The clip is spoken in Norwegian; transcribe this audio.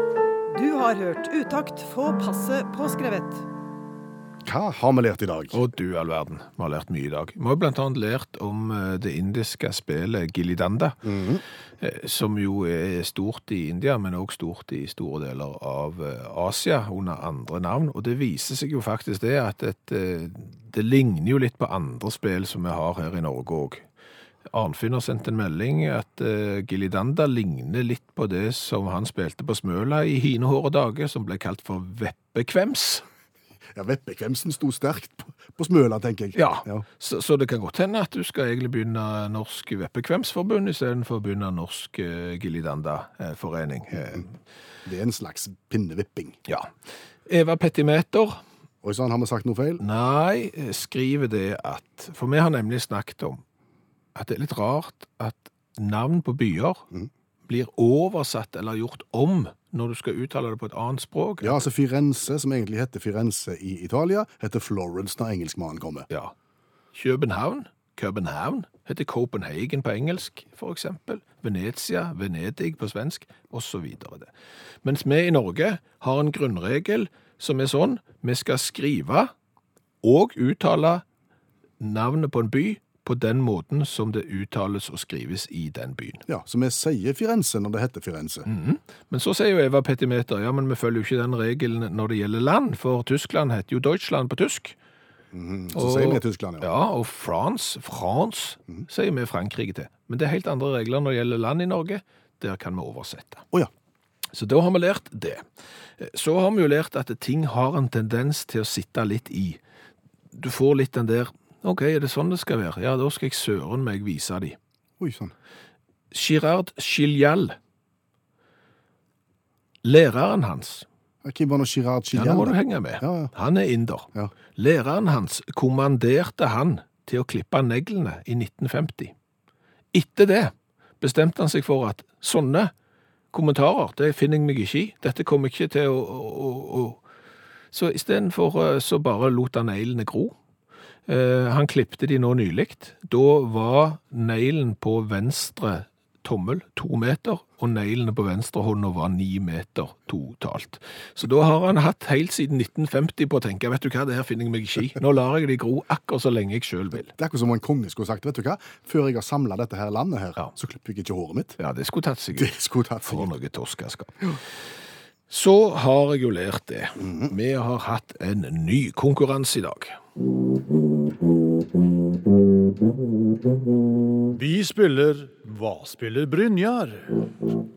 Du har hørt Utakt få passet påskrevet. Hva har vi lært i dag? Og du all verden, vi har lært mye i dag. Vi har blant annet lært om eh, det indiske spillet Gilidanda, eh, som jo er stort i India, men også stort i store deler av eh, Asia under andre navn. Og det viser seg jo faktisk det at et, eh, det ligner jo litt på andre spill som vi har her i Norge òg. Arnfinn har sendt en melding at eh, Gilidanda ligner litt på det som han spilte på Smøla i hinehåre dager, som ble kalt for veppekvems. Ja, Veppekvemsen sto sterkt på, på Smøla, tenker jeg. Ja, Så, så det kan godt hende at du skal egentlig begynne Norsk Veppekvemsforbund istedenfor å begynne Norsk eh, Gillidandaforening. Eh, Det er en slags pinnevipping. ja. Eva Petimeter Oi sånn, sann, har vi sagt noe feil? Nei, eh, skriver det at For vi har nemlig snakket om at det er litt rart at navn på byer Mhm. blir oversatt eller gjort om når du skal uttale det på et annet språk. Ja, altså Firenze, som egentlig heter Firenze i Italia, heter Florence når engelskmannen kommer. Ja. København, København, heter Copenhagen på engelsk, for eksempel. Venezia, Venedig på svensk, og så videre. det. Mens vi i Norge har en grunnregel som er sånn, vi skal skrive og uttale navnet på en by på den måten som det uttales og skrives i den byen. Ja, Så vi sier Firenze når det heter Firenze. Mm. Men så sier jo Eva Petimeter, ja, men vi følger jo ikke den regelen når det gjelder land, for Tyskland heter jo Deutschland på tysk. Så sier vi i Tyskland, ja. Ja, og France, France, Mm. sier vi Frankrike til. Men det er helt andre regler når det gjelder land i Norge. Der kan vi oversette. Å ja. Så da har vi lært det. Eh, Så har vi jo lært at ting har en tendens til å sitte litt i. Du får litt den der OK, er det sånn det skal være? Ja, da skal jeg søren meg vise de. Oi sånn. sann. Girard Chilial. Læreren hans Hvem var nå Girard ja, nå må Chilian? du da? henge med. Ja, ja. Han er inder. Ja. Læreren hans kommanderte han til å klippe neglene i 1950. Etter det bestemte han seg for at sånne kommentarer, det finner jeg meg ikke i. Dette kommer ikke til å, å, å, å. Så istedenfor eh, så bare lot han neglene gro. Eh, han klipte de nå nylig. Da var neglen på venstre tommel to meter, og neglene på venstre hånda var ni meter totalt. Så da har han hatt helt siden 1950 på å tenke vet du hva, det her finner jeg meg ikke i. Nå lar jeg de gro akkurat så lenge jeg sjøl vil. Det er akkurat som om en konge skulle sagt vet du hva, før jeg har samla dette her landet, her, Ja. så klipper jeg ikke håret mitt. Ja, det skulle tatt seg Det ut. skulle tatt seg For ut. noe torskeskap. Så har jeg jo lært det. Vi har hatt en ny konkurranse i dag. Vi spiller Hva spiller Brynjar?